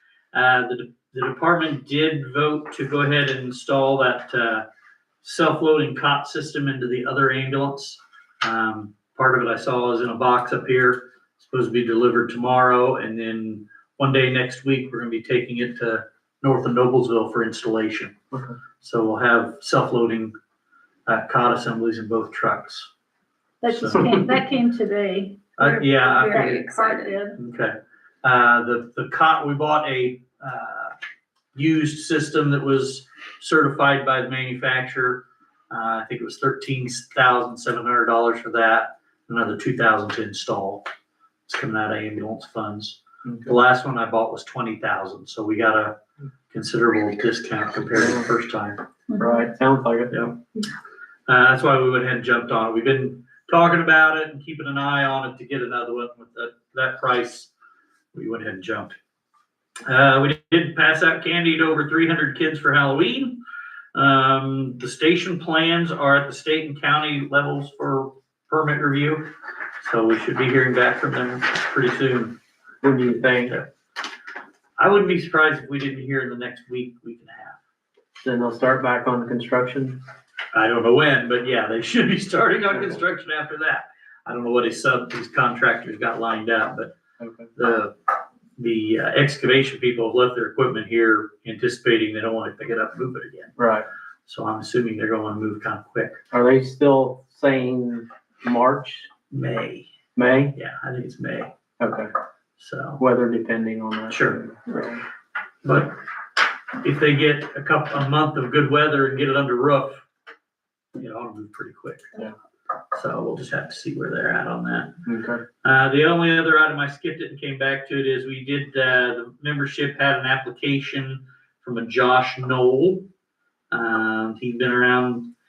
Uh, the, the department did vote to go ahead and install that, uh, self-loading cot system into the other ambulance. Um, part of it I saw is in a box up here, supposed to be delivered tomorrow. And then one day next week, we're gonna be taking it to north of Noblesville for installation. Okay. So we'll have self-loading uh, cot assemblies in both trucks. That just So- came, that came today. Uh, yeah, I Where figured- Cart did. okay. Uh, the, the cot, we bought a, uh, used system that was certified by the manufacturer. Uh, I think it was thirteen thousand seven hundred dollars for that, another two thousand to install. It's coming out of ambulance funds. The last one I bought was twenty thousand, so we got a considerable discount compared to the first time. Right, sounds like it. Yeah. Uh, that's why we went ahead and jumped on it. We've been talking about it and keeping an eye on it to get another one with that, that price. We went ahead and jumped. Uh, we did pass out candy to over three hundred kids for Halloween. Um, the station plans are at the state and county levels for permit review. So we should be hearing back from them pretty soon. What do you think? I wouldn't be surprised if we didn't hear in the next week, week and a half. Then they'll start back on construction. I don't know when, but yeah, they should be starting on construction after that. I don't know what his sub, these contractors got lined up, but Okay. the, the uh, excavation people have left their equipment here anticipating they don't want to pick it up, and move it again. Right. So I'm assuming they're going to move kind of quick. Are they still saying March, May, May? yeah, I think it's May, Okay, so. weather depending on that. Sure. Right. But if they get a couple, a month of good weather and get it under roof, it ought to move pretty quick. Yeah. So we'll just have to see where they're at on that. Okay. Uh, the only other item I skipped it and came back to it is we did, uh, the membership had an application from a Josh Knoll. Um, he's been around,